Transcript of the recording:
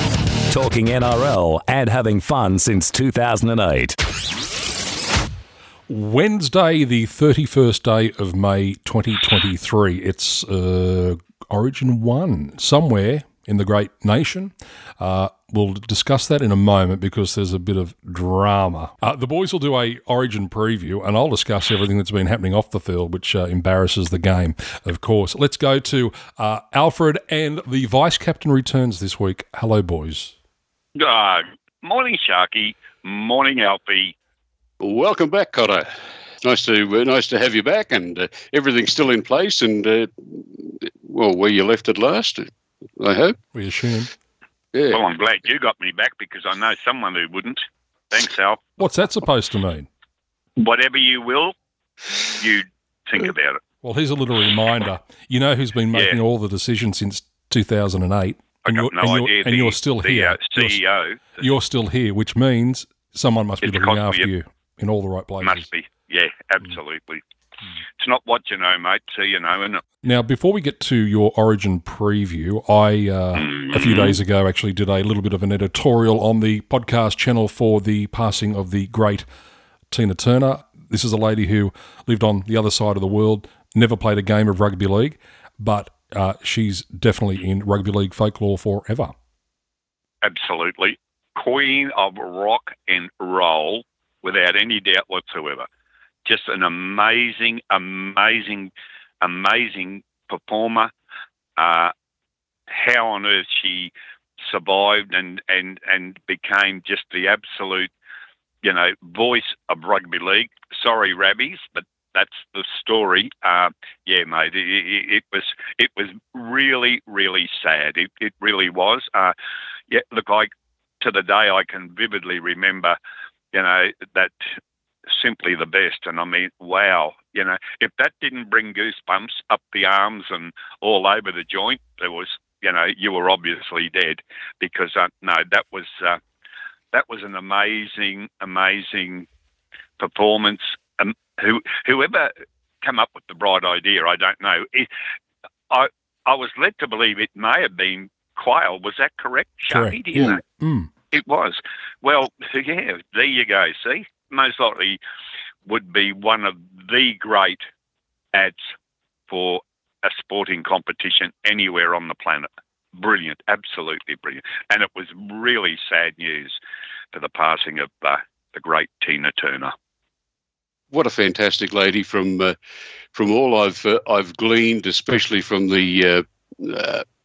Talking NRL and having fun since 2008. Wednesday, the 31st day of May 2023. It's uh, Origin 1 somewhere in the great nation. Uh, we'll discuss that in a moment because there's a bit of drama. Uh, the boys will do a Origin preview, and I'll discuss everything that's been happening off the field, which uh, embarrasses the game, of course. Let's go to uh, Alfred, and the vice captain returns this week. Hello, boys. Uh, morning, Sharky. Morning, Alfie. Welcome back, Cotto. Nice to uh, nice to have you back, and uh, everything's still in place, and uh, well, where you left it last, I hope. We assume. Yeah. Well, I'm glad you got me back because I know someone who wouldn't. Thanks, Al. What's that supposed to mean? Whatever you will, you think about it. Well, here's a little reminder. You know who's been making Yeah. all the decisions since 2008, I and got you're, no and you're, idea. and the, you're still the, here. Uh, You're- CEO You're still here, which means someone must be looking after you- you in all the right places. must be. Yeah, absolutely. It's not what you know, mate. So you know, and Now, before we get to your Origin preview, I uh, a few days ago actually did a little bit of an editorial on the podcast channel for the passing of the great Tina Turner. This is a lady who lived on the other side of the world, never played a game of rugby league, but uh, she's definitely in rugby league folklore forever. absolutely queen of rock and roll, without any doubt whatsoever. Just an amazing, amazing, amazing performer. Uh, how on earth she survived and, and, and became just the absolute, you know, voice of rugby league. Sorry, Rabbies, but that's the story. Uh, yeah, mate, it, it, it was it was really, really sad. It, it really was. Uh, yeah, look, I to the day I can vividly remember, you know, that simply the best. And I mean, wow, you know, if that didn't bring goosebumps up the arms and all over the joint, there was, you know, you were obviously dead because uh, no, that was uh, that was an amazing, amazing performance. Um, who whoever come up with the bright idea, I don't know. It, I I was led to believe it may have been Quayle. Was that correct? Do you know? Mm. It was. Well, yeah, there you go. See, most likely would be one of the great ads for a sporting competition anywhere on the planet. Brilliant, absolutely brilliant. And it was really sad news for the passing of uh, the great Tina Turner. What a fantastic lady from uh, from all I've uh, I've gleaned, especially from the uh, uh,